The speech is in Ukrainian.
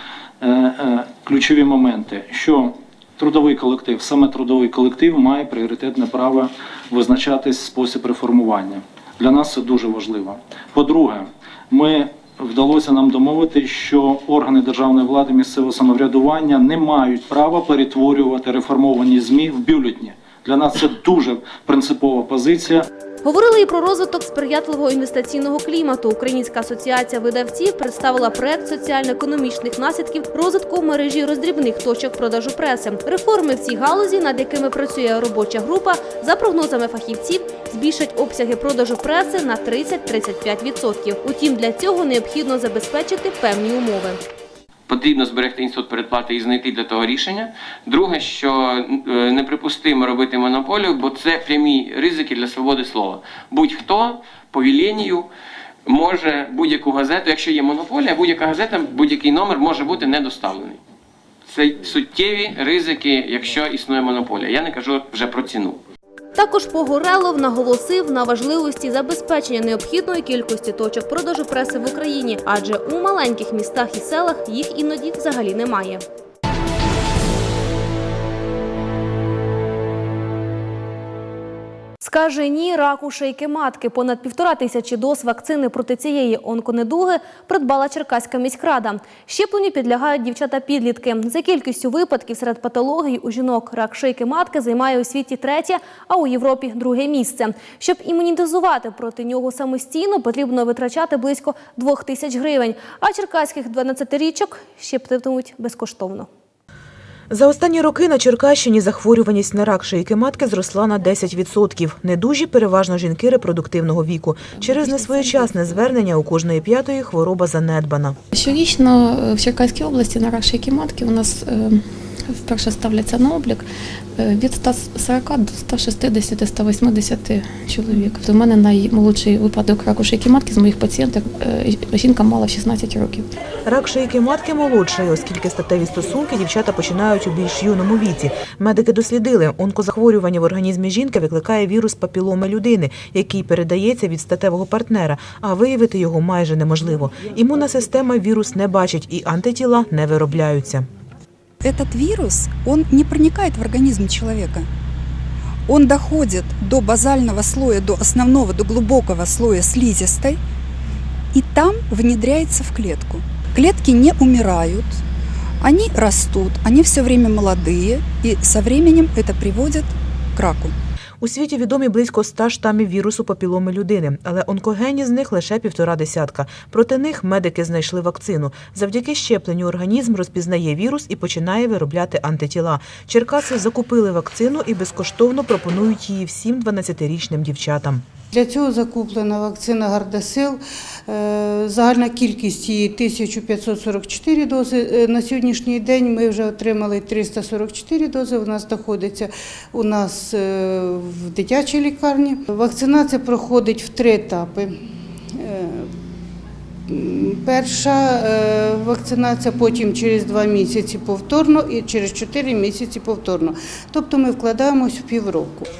е, е, ключові моменти, що трудовий колектив, саме трудовий колектив має пріоритетне право визначати спосіб реформування. Для нас це дуже важливо. По-друге, ми вдалося нам домовити, що органи державної влади місцевого самоврядування не мають права перетворювати реформовані ЗМІ в бюлетні. Для нас це дуже принципова позиція. Говорили і про розвиток сприятливого інвестиційного клімату. Українська асоціація видавців представила проект соціально-економічних наслідків розвитку мережі роздрібних точок продажу преси. Реформи в цій галузі, над якими працює робоча група, за прогнозами фахівців, збільшать обсяги продажу преси на 30-35%. Утім, для цього необхідно забезпечити певні умови. Потрібно зберегти інститут передплати і знайти для того рішення. Друге, що е, неприпустимо робити монополію, бо це прямі ризики для свободи слова. Будь-хто по віленію може будь-яку газету, якщо є монополія, будь-яка газета, будь-який номер може бути недоставлений. Це суттєві ризики, якщо існує монополія. Я не кажу вже про ціну. Також Погорелов наголосив на важливості забезпечення необхідної кількості точок продажу преси в Україні, адже у маленьких містах і селах їх іноді взагалі немає. Скаже ні раку шийки матки. Понад півтора тисячі доз вакцини проти цієї онконедуги придбала Черкаська міськрада. Щепленню підлягають дівчата-підлітки. За кількістю випадків серед патологій у жінок рак шийки матки займає у світі третє, а у Європі друге місце. Щоб імунізувати проти нього самостійно, потрібно витрачати близько двох тисяч гривень. А черкаських 12-річок щептитимуть безкоштовно. За останні роки на Черкащині захворюваність на рак шийки матки зросла на 10%. Недужі переважно жінки репродуктивного віку. Через несвоєчасне звернення у кожної п'ятої хвороба занедбана. Щорічно е, в Черкаській області на рак шийки матки у нас е, вперше ставляться на облік е, від 140 до 160-180 чоловік. У мене наймолодший випадок раку шийки матки з моїх пацієнток. е, Жінка мала 16 років. Рак шийки матки молодший, оскільки статеві стосунки дівчата починають у більш юному віці. Медики дослідили, онкозахворювання в організмі жінки викликає вірус папіломи людини, який передається від статевого партнера, а виявити його майже неможливо. Імунна система вірус не бачить і антитіла не виробляються. Этот вирус, он не проникает в организм человека. Он доходит до базального слоя, до основного, до глубокого слоя слизистой, и там внедряется в клетку. Клетки не умирают, Они растут, они все время молодые, и со временем это приводит к раку. У світі відомі близько ста штамів вірусу папіломи людини, але онкогені з них лише півтора десятка. Проти них медики знайшли вакцину. Завдяки щепленню організм розпізнає вірус і починає виробляти антитіла. Черкаси закупили вакцину і безкоштовно пропонують її всім 12-річним дівчатам. Для цього закуплена вакцина Гардасил. Е, Загальна кількість її 1544 дози. Е, На сьогоднішній день ми вже отримали 344 дози. Нас знаходиться у нас е, в дитячій лікарні. Вакцинація проходить в три етапи. Перша вакцинація, потім через два місяці повторно і через чотири місяці повторно. Тобто ми вкладаємось в півроку.